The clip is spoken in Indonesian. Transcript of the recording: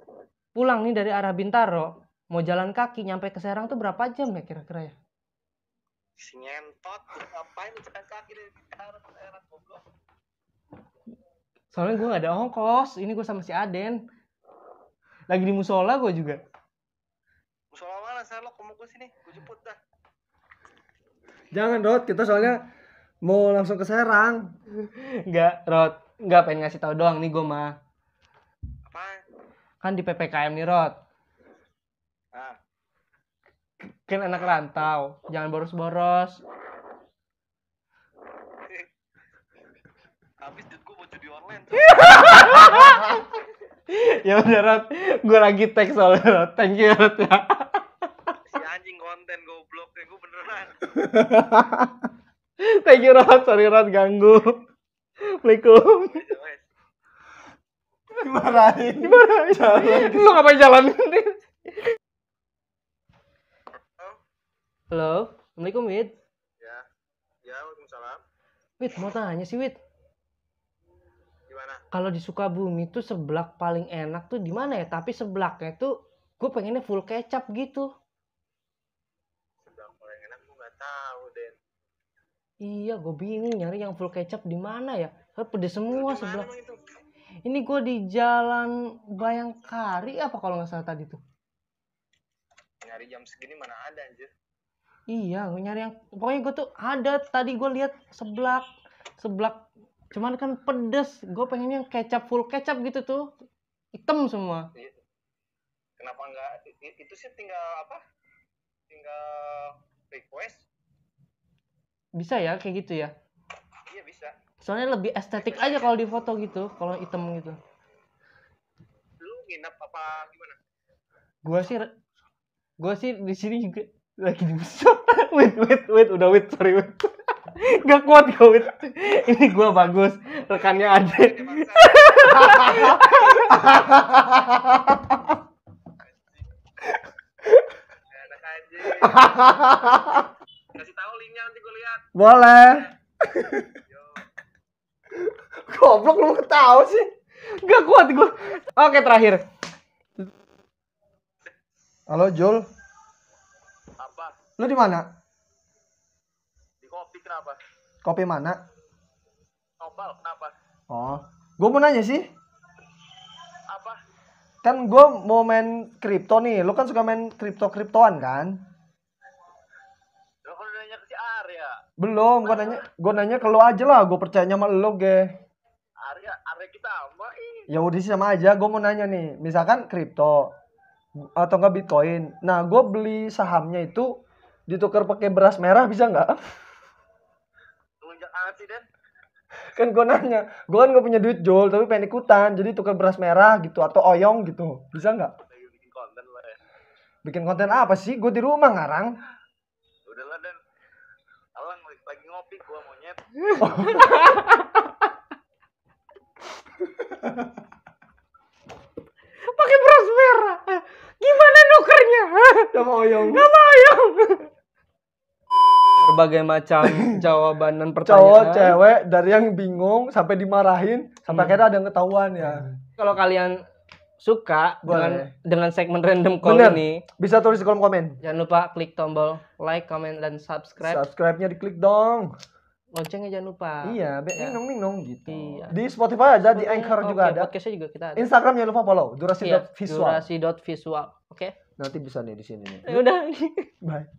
pulang nih dari arah Bintaro, mau jalan kaki nyampe ke Serang tuh berapa jam ya kira-kira ya? Si ngentot, lu ngapain lu jalan kaki dari Bintaro ke daerah goblok? Soalnya gue gak ada ongkos, ini gue sama si Aden. Lagi di musola gue juga. Musola mana saya lo kamu gue sini, gue jemput dah. Jangan Rod, kita soalnya mau langsung ke Serang. Enggak, Rod. Enggak, pengen ngasih tahu doang nih gue mah. Apaan? Kan di PPKM nih, Rod. Ah, Kan anak rantau. Jangan boros-boros. habis duit gue bocor di online tuh. ya udah, Rod. Gue lagi tag soalnya, Rod. Thank you, Rod. Ya. si anjing konten goblok ya gue beneran. Thank you, Rod. Sorry, Rod. Ganggu. Assalamualaikum. Ya, Wes, Dimarahin. Gimana? Lu ngapain jalan? Halo? Assalamualaikum, Wid. Ya. Ya, Waalaikumsalam. Wid, mau tanya sih, Wid. Gimana? kalau di Sukabumi tuh seblak paling enak tuh di mana ya? Tapi seblaknya tuh gue pengennya full kecap gitu. Sebelah paling enak gue gak tahu, Den. Iya, gue bingung nyari yang full kecap di mana ya? Soalnya pedes semua Gimana seblak. emang itu? Ini gue di Jalan Bayangkari apa kalau nggak salah tadi tuh? Nyari jam segini mana ada anjir. Iya, gue nyari yang pokoknya gue tuh ada tadi gue lihat seblak, seblak. Cuman kan pedes. Gue pengennya yang kecap full kecap gitu tuh, hitam semua. Kenapa enggak i- i- itu sih tinggal apa? Tinggal request. Bisa ya kayak gitu ya? Iya bisa. Soalnya lebih estetik aja kalau di foto gitu, kalau hitam gitu. Lu nginep apa gimana? gua sih gua sih di sini juga lagi di musola. wait wait wait udah wait sorry wait gak kuat gua wait ini gua bagus rekannya ada Ini bangsa. Enak aja. Kasih tahu linknya nanti gue lihat. Boleh. Goblok lu ketawa sih. gak kuat gua oke terakhir Halo Jul, Apa? lu di mana? Di kopi kenapa? Kopi mana? Nopal kenapa? Oh, gue mau nanya sih. Apa? Kan gue mau main kripto nih. Lu kan suka main kripto-kriptoan kan? Lo kalau nanya ke si Arya. Belum, gue nanya, gue nanya ke lu aja lah. Gue percayanya sama lu, ge. Arya, Arya kita sama ih. Ya udah sih sama aja. Gue mau nanya nih. Misalkan kripto atau enggak bitcoin. Nah, gue beli sahamnya itu ditukar pakai beras merah bisa nggak? Lunjak alat sih Den. kan gue nanya, gue kan gak punya duit Jul, tapi pengen ikutan, jadi tukar beras merah gitu atau oyong gitu, bisa nggak? Lagi bikin konten lo ya. Bikin konten apa sih? Gue di rumah ngarang. Udah lah Den. Alang lagi- lagi ngopi gua monyet. pakai beras merah gimana nukernya Sama oyong. nama ayam berbagai macam jawaban dan Cowok, pertanyaan cewek, dari yang bingung sampai dimarahin, sampai Hmm. akhirnya ada yang ketahuan ya. kalau kalian suka Boleh. dengan dengan segmen random call Bener. ini Bisa tulis di kolom komen. jangan lupa klik tombol like comment dan subscribe Subscribe-nya diklik dong. loncengnya jangan lupa Iya, biar Ya. nong nong gitu. Iya. Di Spotify ada, di Anchor Oke, juga ada. Podcastnya juga kita ada. Instagram jangan lupa follow durasi Iya, visual. durasi.visual. Oke. Eh. Nanti bisa nih di sini nih. Ya udah. Bye.